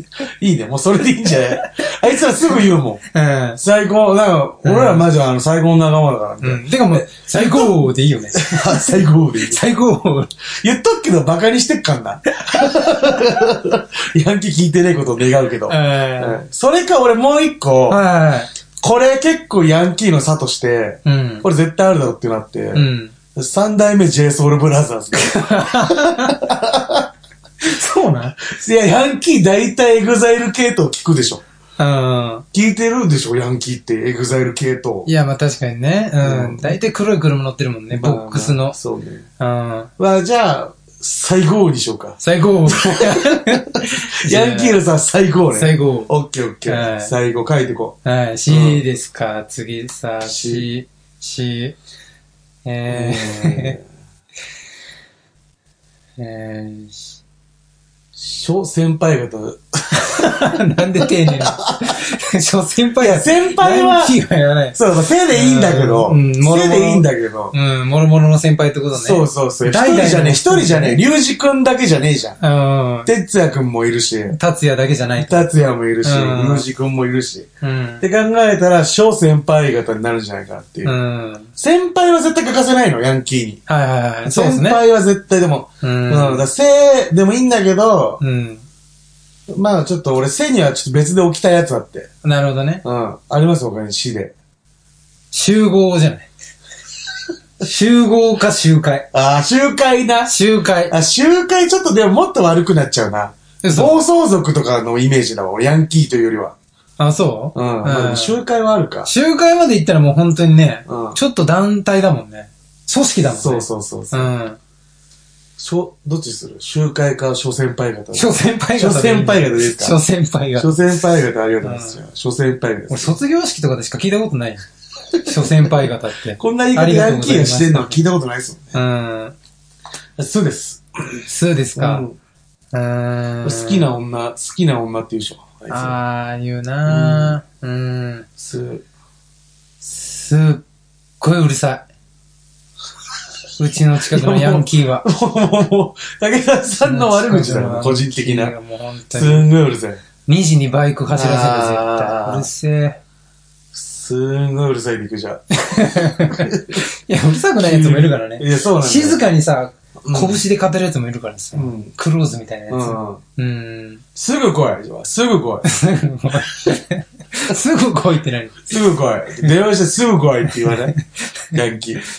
いいね、もうそれでいいんじゃ ないあいつらすぐ言うもん。う最高、なんか、俺らマジあの、最高の仲間だからみたい ん。うん。てかもう、最高でいいよね。な。最高でいい。 最高。言っとくけど、馬鹿にしてっかんな。ヤンキー聞いてねえことを願うけど。はうんそれか、俺もう一個、はこれ結構ヤンキーの差として、い。うん。これ絶対あるだろうってなっうて、ん。三、代目 JSOUL BROTHERS そうな。いや、ヤンキー大体エグザイル系統聞くでしょ。うん。聞いてるんでしょ、ヤンキーってエグザイル系統い。や、まあ確かにね。ううんん。大体黒い車乗ってるもんね、ボまあまあックスの。そうね。うん。まあ、じゃあ、最高にしようか。 最高。ヤンキーのさ、最高ね。最高オッケーオッケはー。い最後書いてこはい、うん C ですか、次さ、 C C、C、う。えー、 えーえーし小先輩方、 なんで丁寧な。 初先輩いや先輩はヤンキーはやらない。そう、せいでいいんだけど、うんうんせいでいいんだけど、うん、もろもろの先輩ってことね。そうそうそう。一代々人のじゃねえ、一人じゃねえ、リュウジ君だけじゃねえじゃん。うん。哲也君もいるし、達也だけじゃない。達也もいるし、うんリュウジ君もいるし。っうん。て考えたら、小先輩方になるんじゃないかなっていうう。ん。はい先輩は絶対欠かせないの、ヤンキーに。はいはい。そうですね。先輩は絶対でも、ううんん、だからせいでもいいんだけど、うん。まあちょっと俺、せいにはちょっと別で置きたいやつあって。なるほどね。うん。あります他に、死で。集合じゃない。集合か集会。あー、集会な。集会。あ、集会ちょっとでももっと悪くなっちゃうな。暴嘘走族とかのイメージだわ、俺ヤンキーというよりは。あ、そううん。まあでうもん。集会はあるか。集会まで行ったらもう本当にね、うんちょっと団体だもんね。組織だもんね。そうそうそうそうう。ん。小どっちする集会か諸先輩方。諸先輩方。諸先輩方ですか諸先輩が諸。先輩方ありがとうございます。諸先輩方俺、。卒業式とかでしか聞いたことないよ。諸先輩方っ て。こんな言い方ヤンキーがしてんのは聞いたことないですもんうん。ね。そうです。そうですか。うんうーん。好き。な女、好きな女って言うでしょ。あいあー、言うなーうん。つ。す、すっごいうるさ い。うちの近くのヤンキーは。も う、もう、もう、武田さんの悪口だよ、個人的な。もう本当すに。んごいうるさい。 2時にバイク走らせる絶あー対。うるせすんごいうるさい肉じゃ。え。いや、うるさくないやつもいるからね。いや、そうなんだよ。静かにさ、うん拳で語るやつもいるからさう。ん。クローズみたいなうやん。つ。うん。すぐ来い。すぐ来い。すぐ来いって何すぐ来い。電話してすぐ来いって言わ ないヤンキー。